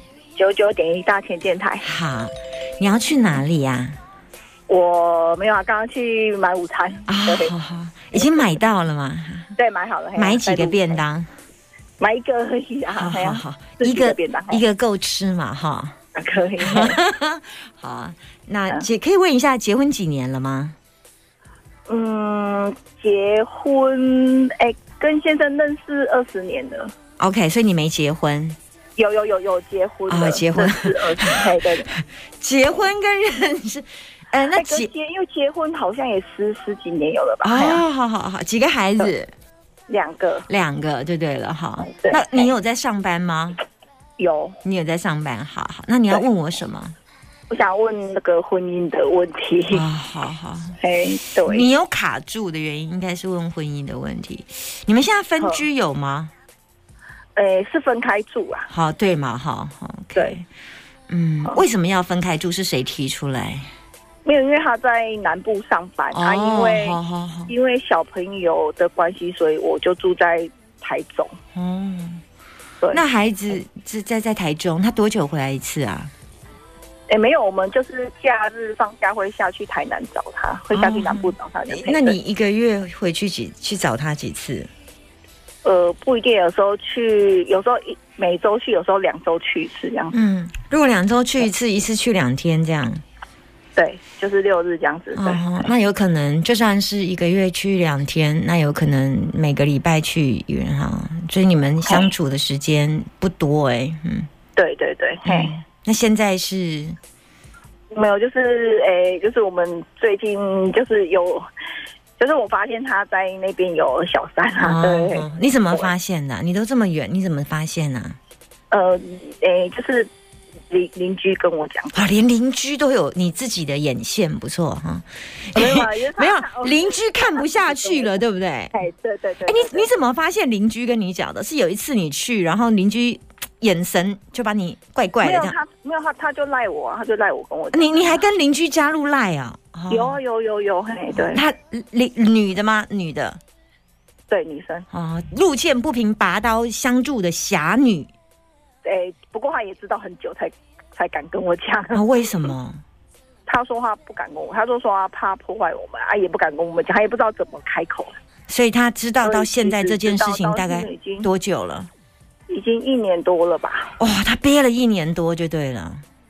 九九点一大千电台，好，你要去哪里呀、我没有啊，刚刚去买午餐，啊，对哎好好，已经买到了 吗？对，买好了，嘿买几在个路便当？买一个而已啊，好嘿好啊好，自己一的个便当哎一个够吃嘛哈。啊可以，嘿好，那结可以问一下结婚几年了吗？嗯，结婚，哎，跟先生认识二十年了。 OK，所以你没结婚，有有有有结婚啊了，结婚是二十，嘿对对，结婚跟认识，呃， 那哎跟几结因为结婚好像也十十几年有了吧？嘿啊哦，好好好，几个孩子，两个两个就对了哈对。哎那你有在上班吗？有，你有在上班，好好。那你要问我什么？我想问那个婚姻的问题，啊，好好。 哎，对，你有卡住的原因应该是问婚姻的问题。你们现在分好居有吗？哎，是分开住啊，好，对嘛，哈，好，OK 对，嗯好，为什么要分开住？是谁提出来？没有，因为他在南部上班，哦他因为好好好，因为小朋友的关系，所以我就住在台中，哦，对那孩子是在在台中，他多久回来一次啊？哎，没有，我们就是假日放假会下去台南找他，会下去南部找他的，嘿哦那对你一个月回去几去找他几次？呃，不一定，有时候去，有时候一每周去，有时候两周去一次，这样。嗯，如果两周去一次，一次去两天这样，对，就是六日这样子。对，哦，那有可能就算是一个月去两天，那有可能每个礼拜去一哈，所以你们相处的时间不多哎、嗯，对对对，嘿，嗯，那现在是没有，就是诶、就是我们最近就是有，就是我发现他在那边有小三啊，对，哦，你怎么发现的啊、你都这么远，你怎么发现呢、呃，诶、就是邻邻居跟我讲，啊？连邻居都有你自己的眼线，不错哈。没有啊，因为他 没有他邻居看不下去 了，对不对？哎，对对对，哎，你对你怎么发现邻居跟你讲的？是有一次你去，然后邻居眼神就把你怪怪的没这有样。他，没有他，他就赖我啊，他就赖我跟我讲。你你还跟邻居加入赖啊？哦有啊有有有，嘿，对他女女的吗？女的对，女生，哦，路见不平拔刀相助的侠女哎，不过他也知道很久才才敢跟我讲，啊？为什么？ 他说他不敢跟我，他就说他怕破坏我们啊，也不敢跟我们讲，他也不知道怎么开口。所以他知道到现在这件事所以情其大实概到现在已经多久了？已经一年多了吧？哇、他憋了一年多就对了。